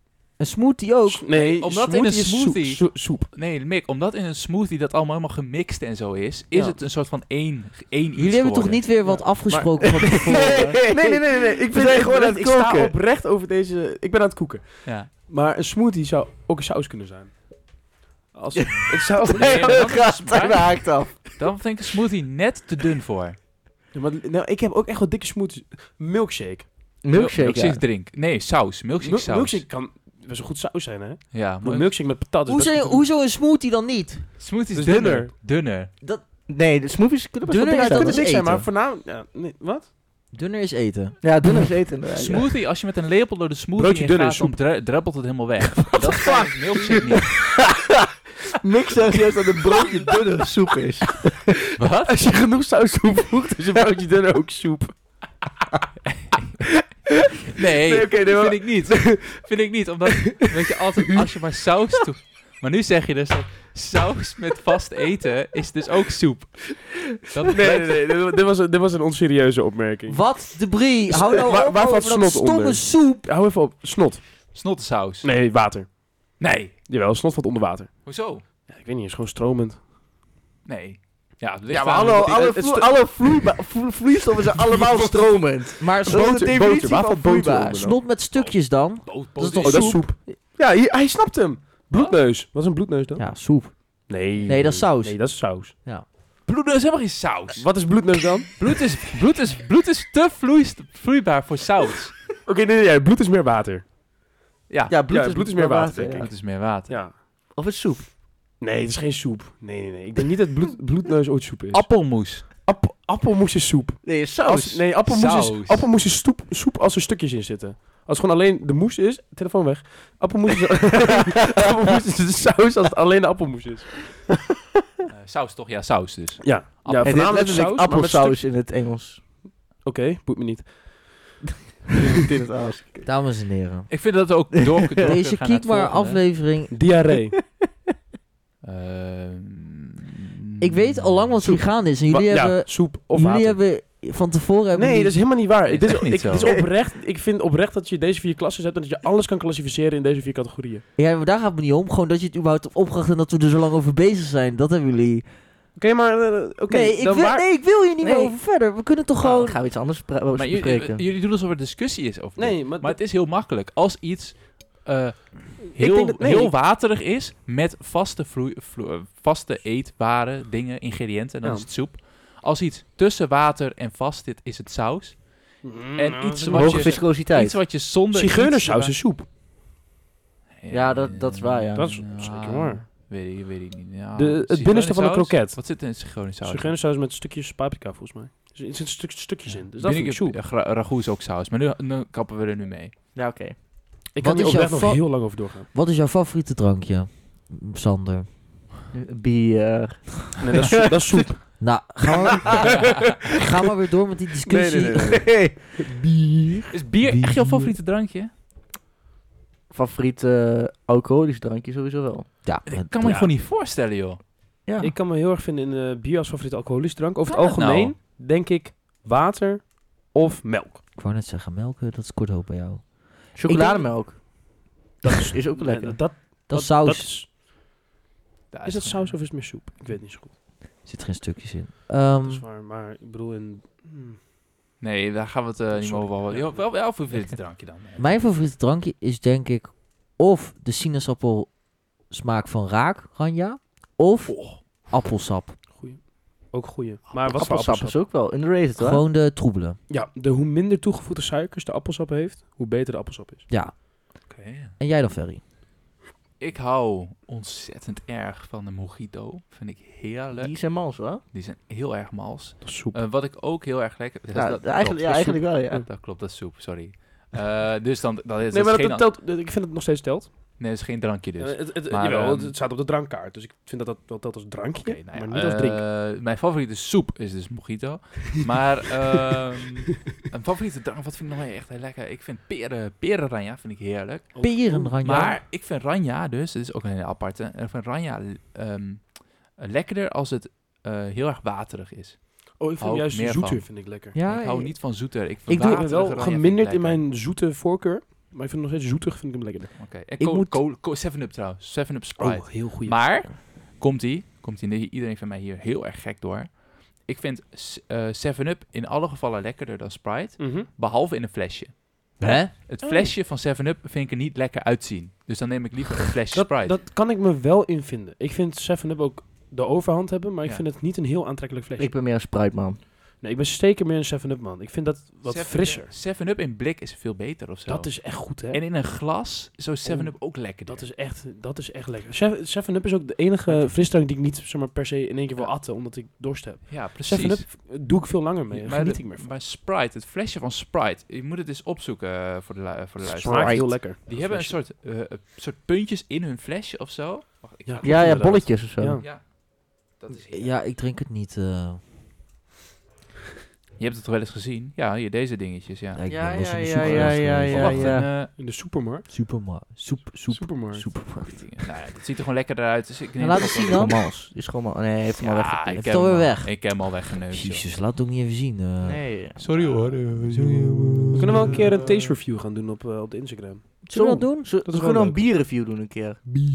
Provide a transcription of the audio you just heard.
een smoothie ook. s- nee, omdat in een is soep- smoothie- soep. soep. Nee, Mick, omdat in een smoothie dat allemaal helemaal gemixt en zo is, is Ja. het een soort van één, één iets Jullie hebben toch geworden. niet weer wat afgesproken van tevoren? Nee, nee, nee, nee. Ik, ben vind echt gewoon aan het ik sta koken. oprecht over deze... Ik ben aan het koeken. Ja. Maar een smoothie zou ook een saus kunnen zijn. Als, het zou... Nee, maar Dat dan, gaat hij haakt af. dan vind ik een smoothie net te dun voor. Ja, maar, nou, ik heb ook echt wel dikke smoothies. Milkshake. Milkshake, ja. drink. Nee, saus. Milkshake Mil- saus. Milkshake kan best wel goed saus zijn, hè? Ja, maar Een milkshake met patat is best Hoezo, wel goed. hoezo een smoothie dan niet? Smoothies Dus dunner. dunner. dunner. Nee, de smoothies kunnen best wel Dunner Ja, dik het kan dat niet dik zijn, is zijn. eten. maar voornamelijk... Ja, nee, wat? Dunner is eten. Ja, dunner is eten. inderdaad, ja. Smoothie, als je met een lepel door de smoothie Broodje in dunner gaat, is dan dre- druppelt het helemaal weg. dat is fuck? milkshake niet. Niks zegt juist dat het broodje dunner soep is. Wat? Als je genoeg saus toevoegt, is een broodje dunner ook Oh, soep. Nee, Nee, oké, nee, dat maar- vind ik niet. vind ik niet, omdat weet je, altijd, als je maar saus toe... Maar nu zeg je dus dat saus met vast eten is dus ook soep. Dat Nee, nee, nee. dit wa- Dit was, een- dit was een onserieuze opmerking. Wat de brie? Dus, Hou eh, nou waar- op waar over valt dat snot onder? stomme soep. Hou even op. Snot. Snottensaus. Nee, water. Nee. Jawel, snot valt onder water. Hoezo? Ja, ik weet niet, is gewoon stromend. Nee. Ja, het ligt Ja, maar aan hallo, hoe het- alle, het is vloe- te- alle vloeiba- vlo- vloeistoffen zijn allemaal stromend. Maar Boter- boter, waar valt boter onder? Snot met stukjes dan. Boot- Dat is boot- toch Oh, dat is soep. Ja, hier- hij snapt hem. Bloedneus. Wat is een bloedneus dan? Ja, soep. Nee. Nee, dat is saus. Nee, dat is saus. Bloed is helemaal geen saus. Wat is bloedneus dan? Bloed is, bloed is, bloed is te vloeist- vloeibaar voor saus. Oké, nee, nee, nee, bloed is meer water. Ja, Ja, bloed, Ja, is, bloed is meer water, denk ja. ik. het is meer water. Ja. Of het soep. Nee, het is geen soep. Nee, nee, nee. Ik denk niet dat bloed, bloedneus ooit soep is. Dus- Appelmoes. App- appelmoes is soep. Nee, saus. Als, nee, appelmoes Saus. is, appelmoes is soep, soep als er stukjes in zitten. Als het gewoon alleen de moes is, telefoon weg. Appelmoes is, appelmoes is de saus als het alleen de appelmoes is. Eh, saus toch? Ja, saus dus. Ja, Appel- ja Nee, En dit is voornamelijk letterlijk saus, maar met stuk- appelsaus in het Engels. Oké, boeit me niet. in het Engels. Dames en heren. Ik vind dat we ook door, door kunnen Deze gaan naar het Kiekmaar volgende. aflevering. Diarree. Ehm, Ik weet al lang wat hier gaan is. En jullie Wa- hebben... ja, soep of jullie water. hebben van tevoren... Hebben Nee, jullie- dat is helemaal niet waar. Nee, Dit is, echt niet ik, zo. dit is oprecht, ik vind oprecht dat je deze vier klassen hebt en dat je alles kan klassificeren in deze vier categorieën. Ja, maar daar gaat het me niet om. Gewoon dat je het überhaupt hebt opgebracht en dat we er zo lang over bezig zijn. Dat hebben jullie... Oké, maar... eh, Oké, nee, ik dan wil, waar- nee, ik wil hier niet meer Nee. over verder. We kunnen Nou, toch Gewoon gewoon... gaan we iets anders pra- Maar jullie, bespreken. jullie doen alsof er discussie is over dit. Nee, maar... Maar het is heel makkelijk. Als iets eh, heel, denk dat- nee, heel ik- waterig is met vaste, vloe- vloe- eh, vaste eetbare dingen, ingrediënten, dan Ja. is het soep. Als iets tussen water en vast zit, is het saus. en iets wat Hoge je- viscositeit. Iets wat je zonder... Mm. Zigeunersaus iets- is soep. Ja, dat- dat is waar, ja. Dat is zeker waar. Weet ik, weet ik niet. Ja, De- het binnenste van een zigeunersaus? kroket. Wat zit er in zigeunersaus? Zigeunersaus met stukjes paprika, volgens mij. Dus Er zitten stuk- stukjes in, dus dat vind ik Binnen- soep. eh, gra- Ragout is ook saus, maar nu, nu kappen we er nu mee. Ja, oké. Ik Wat kan hier is jouw oprecht nog fa- heel lang over doorgaan. Wat is jouw favoriete drankje, Sander? Bier. Nee, dat is soep. Dat is soep. Nou, ga maar, ga maar weer door met die discussie. Bier. Is bier echt jouw favoriete drankje? Favoriete eh, alcoholisch drankje sowieso wel. Ja, Ik maar kan me Ja. gewoon niet voorstellen, joh. Ja. Ik kan me heel erg vinden in eh, bier als favoriete alcoholische drank. Over het Kan dat algemeen nou? denk ik water of melk. ik wou net zeggen, melken, dat scoort hoop bij jou. Chocolademelk. Dat is ook wel lekker. Dat, dat, Dat is saus. is, Daar is dat gewoon- saus of is het meer soep? Ik weet niet zo goed. Er zit geen stukjes in. Ehm, Dat is waar, maar ik bedoel in... hmm. Nee, daar gaan we het eh, niet Oh, meer Sorry. over hebben. Ja. Joh, Wel, wel favoriete drankje dan. mijn favoriete drankje is denk ik of de sinaasappel smaak van raak, Ranja, of appelsap. Goeie. Ook goeie. Maar wat voor Appelsap appelsap? is ook wel underrated, hoor. Gewoon de troebele. Ja, de, hoe minder toegevoegde suikers de appelsap heeft, hoe beter de appelsap is. Ja. Oké. En jij dan, Ferry? Ik hou ontzettend erg van de mojito. Vind ik heerlijk. Die zijn mals, hoor. Die zijn heel erg mals. Dat is soep. Eh, wat ik ook heel erg lekker... Ja, dat- eigenlijk, ja, dat is soep. eigenlijk wel, ja. Dat klopt, dat is soep, sorry. Eh, dus dan, dan is, nee, maar dat is dat, geen, dat telt, dat- ik vind dat het nog steeds telt. nee, dat is geen drankje dus. Eh, het, het, maar, jawel, ehm, het staat op de drankkaart, dus ik vind dat dat wel telt als drankje, Oké, nou ja, maar niet als drinken. eh, mijn favoriete soep is dus mojito. maar ehm, een favoriete drank, wat vind ik nog wel echt heel lekker? Ik vind peren, perenranja vind ik heerlijk. Peren, Ranja. Maar ik vind ranja dus, dit is ook een hele aparte. Ik vind ranja ehm, lekkerder als het eh, heel erg waterig is. Oh, ik vind Hou hem ik juist meer zoeter, van. vind ik lekker. ja, eh, ik hou niet van zoeter. Ik, vind Ik doe- Ik ben waterige wel ranja vind ik geminderd in lekker. mijn zoete voorkeur, maar ik vind hem nog steeds zoeter, vind ik Oh. hem lekkerder. Oké, en Ik ik moet- moet... 7-Up trouwens, 7-Up Sprite. heel goed. Maar, komt-ie, komt-ie, iedereen vindt mij hier heel erg gek door. Ik vind s- eh, 7-Up in alle gevallen lekkerder dan Sprite, behalve in een flesje. Hè? Het Oh. flesje van 7-Up vind ik er niet lekker uitzien. Dus dan neem ik liever een flesje dat, Sprite. dat kan ik me wel in vinden. Ik vind 7-Up ook de overhand hebben, maar ik Ja. vind het niet een heel aantrekkelijk flesje. Ik ben meer een spruitman. Nee, ik ben zeker meer een 7-up man. Ik vind dat wat Seven- frisser. 7-Up in blik is veel beter of zo. Dat is echt goed, hè? en in een glas zo 7-Up ook lekker. dat is echt, dat is echt lekker. Seven- 7-Up is ook de enige frisdrank die ik niet zeg maar, per se in één keer wil atten, omdat ik dorst heb. ja, precies. 7-Up doe ik veel langer mee. Ja, Daar geniet de- ik meer van. maar Sprite, het flesje van Sprite, je moet het eens opzoeken eh, voor de, lu- voor de luisteraar. Smaakt heel lekker. Die hebben een soort, eh, een soort puntjes in hun flesje of zo. Wacht, ik Ja. ga- Ja, ja, inderdaad. bolletjes of zo. Ja. ja, dat is heerlijk. Ja, ik drink het niet. eh, ja, Je hebt het toch wel eens gezien? Ja, hier, deze dingetjes, ja. ik ben Ja, wel eens in de ja, supermarkt ja, ja, geweest. Oh, wacht, ja. een, eh, In de supermarkt. Supermarkt. Soep, soep, Supermarkt. supermarkt. dingen. nou, ja, het ziet er gewoon lekker uit. Dus ik neem Nou, laat het het ook zien wel. dan. Mals. Die is gewoon mal. Nee, heeft hem al Ja, weg. ik Heeft heb het hem alweer al- weg. Ik heb hem al weggeneukt. joh. Jezus, laat het ook niet even zien. eh. Nee. Sorry hoor. We kunnen wel een keer een taste review gaan doen op, eh, op de Instagram. Zullen we Zo. dat doen? Zullen is we wel gewoon een leuk. bierreview doen een keer?